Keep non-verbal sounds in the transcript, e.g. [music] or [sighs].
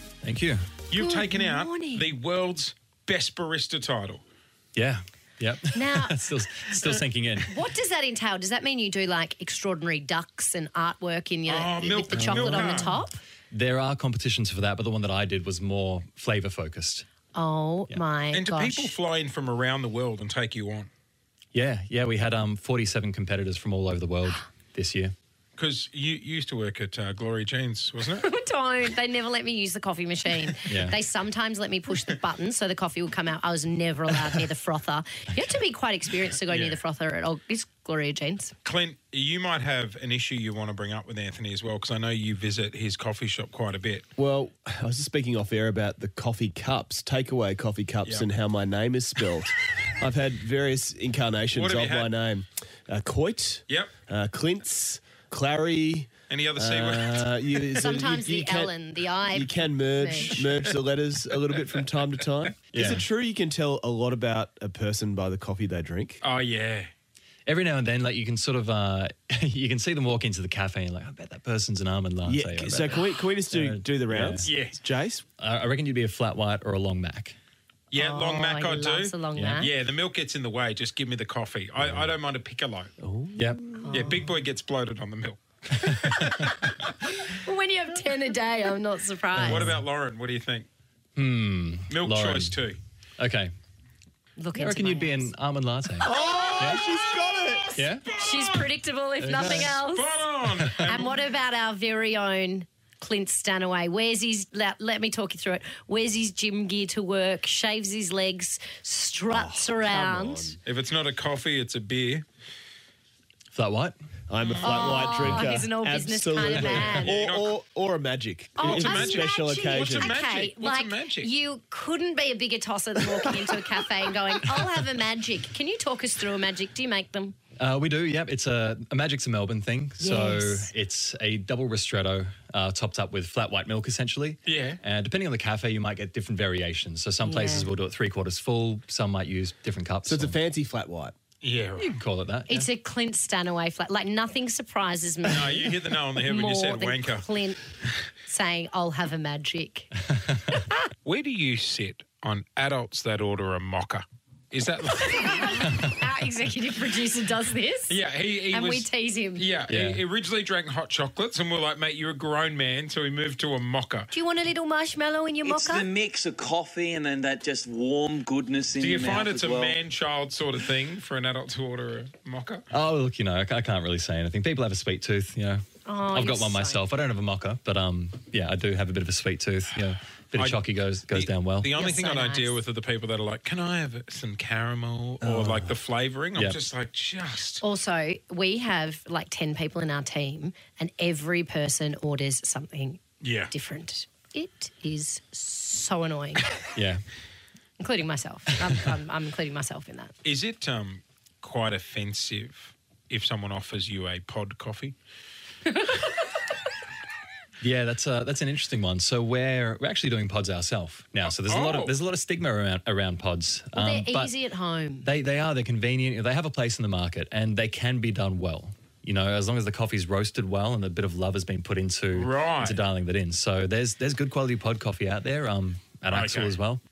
Thank you. You've Good taken morning. out the world's best barista title. Yeah. Yep. Now- [laughs] uh, still, still sinking in. What does that entail? Does that mean you do like extraordinary ducks and artwork in your Oh, milk- with the chocolate milk on the art. top? There are competitions for that, but the one that I did was more flavor focused. Oh my And do gosh! people fly in from around the world and take you on? Yeah. Yeah. We had um 47 competitors from all over the [gasps] world this year. Because you you used to work at uh, Glory Jeans, wasn't [laughs] it? Don't. They never let me use the coffee machine. Yeah. They sometimes let me push the button so the coffee would come out. I was never allowed near the frother. You have to be quite experienced to go near Yeah. the frother at all. It's Gloria Jeans. Clint, you might have an issue you want to bring up with Anthony as well, because I know you visit his coffee shop quite a bit. Well, [sighs] I was just speaking off air about the coffee cups, takeaway coffee cups, Yeah. and how my name [laughs] is spelled. I've had various What incarnations have of you my had? name uh, Coit, Yep. uh, Clintz, Clary. Any other C word? Uh, you- you- Sometimes you- you the can- L and the I. You can merge merge the letters a [laughs] little bit from time to time. Is Yeah. it true you can tell a lot about a person by the coffee they drink? Oh, yeah. Every now and then, like you can sort of, uh, [laughs] you can see them walk into the cafe and like, I bet that person's an almond latte. I Yeah. bet So that- can we, can we just do, Uh, do the rounds? yeah. Yeah. Jace, I I reckon you'd be a flat white or a long mac. Yeah, long Oh, Mac, he I do. loves a long Yeah. Mac. yeah, the milk gets in the way. Just give me the coffee. I, I don't mind a piccolo. Yep. Oh. Yeah, Big Boy gets bloated on the milk. Well, when you have ten a day, I'm not surprised. What about Lauren? What do you think? Hmm. Milk Lauren. choice too. Okay. Look I into reckon my you'd be eyes. an almond latte. [laughs] Oh, Yeah. She's predictable, if nothing [laughs] else. Spot on. And what about our very own Clint Stanaway? Where's his? Let, let me talk you through it. Where's his gym gear to work? Shaves his legs, struts around. if it's not a coffee, it's a beer. Flat white. I'm a flat white drinker. Oh, he's an all business kind of Absolutely. man. Or, or, or a magic. Oh, it's a a magic. special magic. What's a occasion. magic? Okay, What's a like magic? you couldn't be a bigger tosser than walking into a cafe and [laughs] going, "I'll have a magic." Can you talk us through a magic? Do you make them? Uh, we do, yep. It's a, a Magic's a Melbourne thing. Yes. So it's a double ristretto uh, topped up with flat white milk, essentially. Yeah. And depending on the cafe, you might get different variations. So some places Yeah. will do it three quarters full, some might use different cups. So it's a or- fancy flat white. Yeah. you Right. can call it that. It's a Clint Stanaway flat. Like nothing surprises me. No, Ah, you hit the nail on the head when more you said than wanker. Clint saying, "I'll have a magic." [laughs] Where do you sit on adults that order a mocha? Is that [laughs] like, our executive producer does this. yeah? He, he And was, we tease him. Yeah, Yeah. He, he originally drank hot chocolates, and we are like, mate, you're a grown man, so he moved to a mocha. Do you want a little marshmallow in your It's mocha? the mix of coffee and then that just warm goodness in Do you your mouth find it's as a well. man-child sort of thing for an adult to order a mocha? Oh, look, you know, I ca- I can't really say anything. People have a sweet tooth, you know. Oh, I've you're got one so- myself. I don't have a mocha, but um, yeah, I do have a bit of a sweet tooth. Yeah, bit of I- chalky goes goes The- down well. The only You're thing so I don't nice. deal with are the people that are like, "Can I have some caramel or like the flavoring?" I'm Oh. Yep. just like, just Also, we have like 10 people in our team, and every person orders something yeah. different. It is so annoying, Yeah, including myself. I'm, I'm, I'm including myself in that. Is it um quite offensive if someone offers you a pod coffee? yeah, that's uh, that's an interesting one. So we're we're actually doing pods ourselves now. So there's a lot Oh. of there's a lot of stigma around around pods. Well, Um, they're but- easy at home. They they are. They're convenient. They have a place in the market, and they can be done well. You know, as long as the coffee's roasted well and a bit of love has been put into Right. into dialing that in. So there's there's good quality pod coffee out there. Um, at Axel Okay. as well.